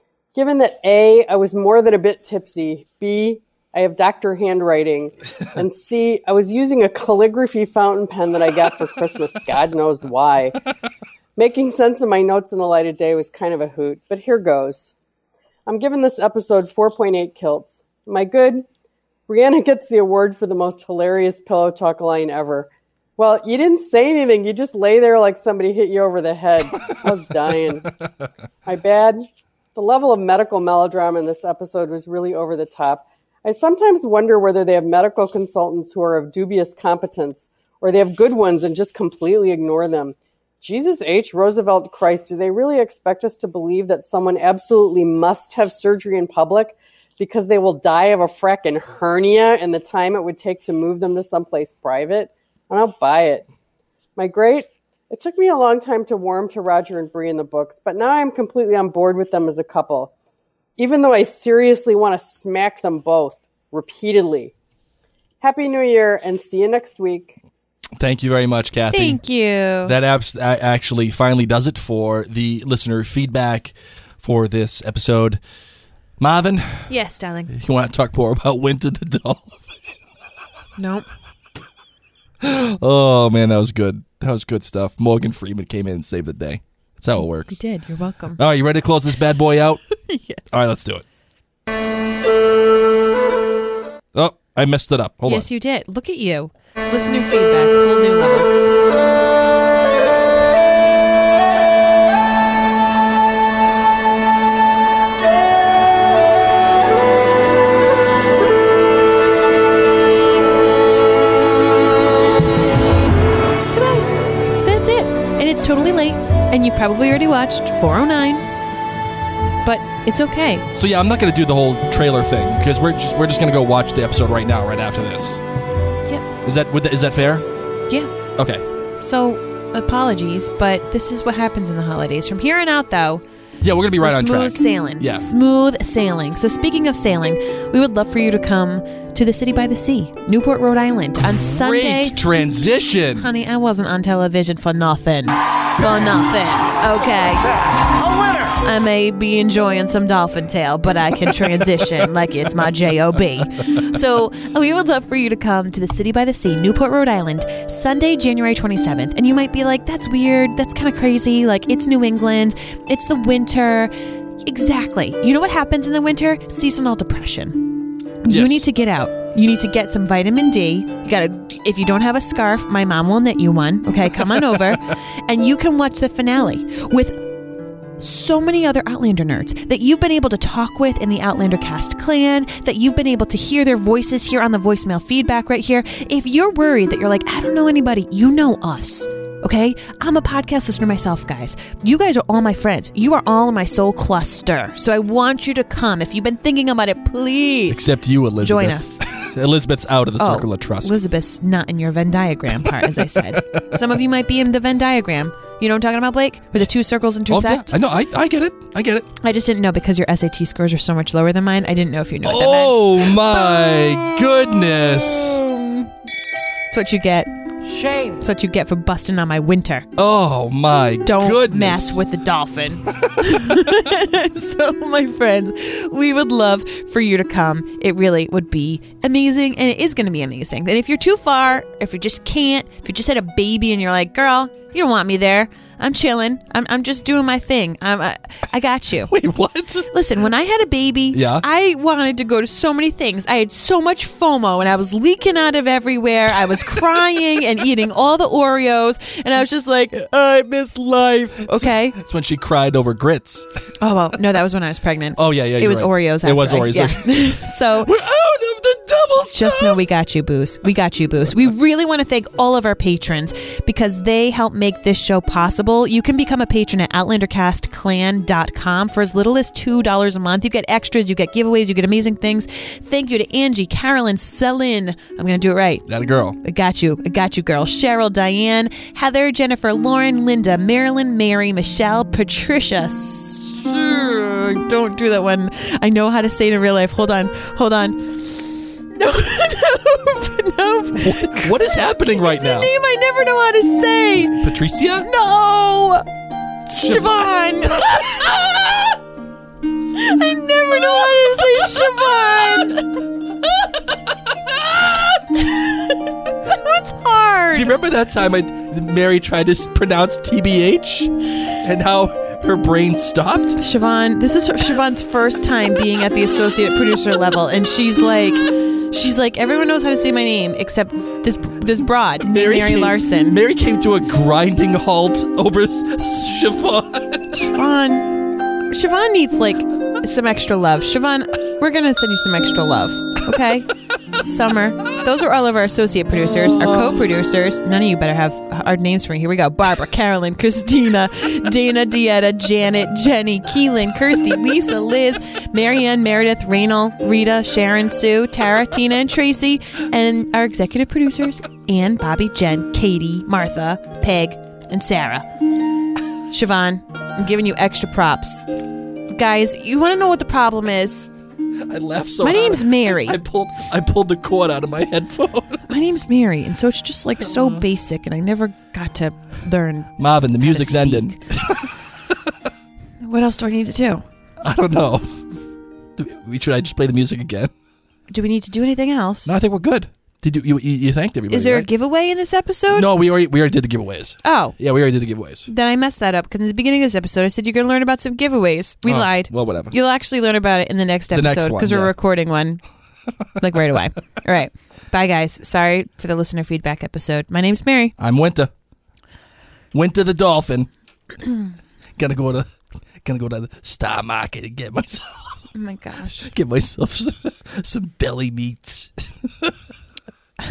Given that A, I was more than a bit tipsy, B, I have doctor handwriting, and C, I was using a calligraphy fountain pen that I got for Christmas. God knows why. Making sense of my notes in the light of day was kind of a hoot, but here goes. I'm giving this episode 4.8 kilts. My good, Brianna gets the award for the most hilarious pillow talk line ever. Well, you didn't say anything. You just lay there like somebody hit you over the head. I was dying. My bad. The level of medical melodrama in this episode was really over the top. I sometimes wonder whether they have medical consultants who are of dubious competence or they have good ones and just completely ignore them. Jesus H. Roosevelt Christ, do they really expect us to believe that someone absolutely must have surgery in public because they will die of a frackin' hernia and the time it would take to move them to someplace private? I don't buy it. My great, it took me a long time to warm to Roger and Bree in the books, but now I'm completely on board with them as a couple, even though I seriously want to smack them both repeatedly. Happy New Year and see you next week. Thank you very much, Kathy. Thank you. That abs- actually finally does it for the listener feedback for this episode. Marvin, Yes, darling. you want to talk more about Winter the Dolphin? Nope. Oh man, that was good. That was good stuff. Morgan Freeman came in and saved the day. That's how it works. You did. You're welcome. All right, you ready to close this bad boy out? yes. All right, let's do it. Oh, I messed it up. Hold yes, you did. Look at you. Listener feedback, whole new level. Probably already watched 409, but it's okay. So yeah, I'm not going to do the whole trailer thing because we're just, we're just going to go watch the episode right now, right after this. Yep. Is that would that, is that fair? Yeah. Okay. So, apologies, but this is what happens in the holidays. From here on out, though, Yeah, we're going to be right on smooth track. sailing. Yeah. Smooth sailing. So, speaking of sailing, we would love for you to come to the city by the sea, Newport, Rhode Island, on Sunday. Great transition. Honey, I wasn't on television for nothing. For nothing. Okay. I may be enjoying some Dolphin Tale, but I can transition like it's my job. So we would love for you to come to the City by the Sea, Newport, Rhode Island, Sunday, January 27th. And you might be like, "That's weird. That's kind of crazy. Like it's New England. It's the winter." Exactly. You know what happens in the winter? Seasonal depression. You Yes. need to get out. You need to get some vitamin D. You gotta. If you don't have a scarf, my mom will knit you one. Okay, come on over, and you can watch the finale with so many other Outlander nerds that you've been able to talk with in the Outlander cast clan, that you've been able to hear their voices here on the voicemail feedback right here. If you're worried that you're like, I don't know anybody, you know us. Okay? I'm a podcast listener myself, guys. You guys are all my friends. You are all in my soul cluster. So I want you to come. If you've been thinking about it, please. Except you, Elizabeth. Join us. Elizabeth's out of the Oh, circle of trust. Elizabeth's not in your Venn diagram part, as I said. Some of you might be in the Venn diagram. You know what I'm talking about, Blake? Where the two circles Oh, intersect? yeah. I know. I, I get it. I get it. I just didn't know because your SAT scores are so much lower than mine. I didn't know if you knew what Oh my goodness. That's what you get. Shame. That's what you get for busting on my winter. Oh my Don't goodness. mess with the dolphin. so, my friends, we would love for you to come. It really would be amazing, and it is going to be amazing. And if you're too far, if you just can't, if you just had a baby and you're like, girl, you don't want me there. I'm chilling. I'm, I'm just doing my thing. I'm, I, I got you. Wait, what? Listen, when I had a baby, Yeah. I wanted to go to so many things. I had so much FOMO and I was leaking out of everywhere. I was crying and eating all the Oreos. And I was just like, I miss life. Okay. That's when she cried over grits. Oh, well, no, that was when I was pregnant. Oh yeah, yeah. It was right. Oreos. It was Oreos. yeah. so Just know we got you, Boost. We got you, Boost. We really want to thank all of our patrons because they help make this show possible. You can become a patron at OutlanderCastClan.com for as little as $2 a month. You get extras, you get giveaways, you get amazing things. Thank you to Angie, Carolyn, Selin. I'm going to do it right. That a girl. I got you. I got you, girl. Cheryl, Diane, Heather, Jennifer, Lauren, Linda, Marilyn, Mary, Michelle, Patricia. Don't do that one. I know how to say it in real life. Hold on. Hold on. No, no, no. What, what is happening right now? Name I never know how to say. Patricia? No. Siobhan. I never know how to say Siobhan. that was hard. Do you remember that time I, Mary tried to pronounce TBH and how her brain stopped? Siobhan, this is Siobhan's first time being at the associate producer level, and she's like, she's like, everyone knows how to say my name except this this broad, Mary, Mary came, Larson. Mary came to a grinding halt over Siobhan. Siobhan, Siobhan needs like some extra love. Siobhan, we're gonna send you some extra love, okay? Summer. Those are all of our associate producers, our oh. co-producers. None of you better have our names for me. Here we go: Barbara, Carolyn, Christina, Dana, Dieta, Janet, Jenny, Keelan, Kirsty, Lisa, Liz, Marianne, Meredith, Raynal, Rita, Sharon, Sue, Tara, Tina, and Tracy, and our executive producers: Ann, Bobby, Jen, Katie, Martha, Peg, and Sarah. Siobhan, I'm giving you extra props. Guys, you want to know what the problem is? I laughed so My hard. name's Mary. I pulled I pulled the cord out of my headphone. My name's Mary, and so it's just like so uh-huh. basic, and I never got to learn. Marvin, the music's speak. ending. What else do I need to do? I don't know. Should I just play the music again? Do we need to do anything else? No, I think we're good. Did you you, you, thanked everybody? Is there a giveaway in this episode? No, we already we already did the giveaways. Oh, Yeah, we already did the giveaways. then I messed that up because in the beginning of this episode, I said you're going to learn about some giveaways. We Oh, lied. Well, whatever. You'll actually learn about it in the next episode because we're recording one like right away. All right. Bye, guys. Sorry for the listener feedback episode. My name's Mary. I'm Winter. Winter the dolphin. gonna go to gonna go to the Star Market and get myself Oh my gosh. get myself some, some deli meats.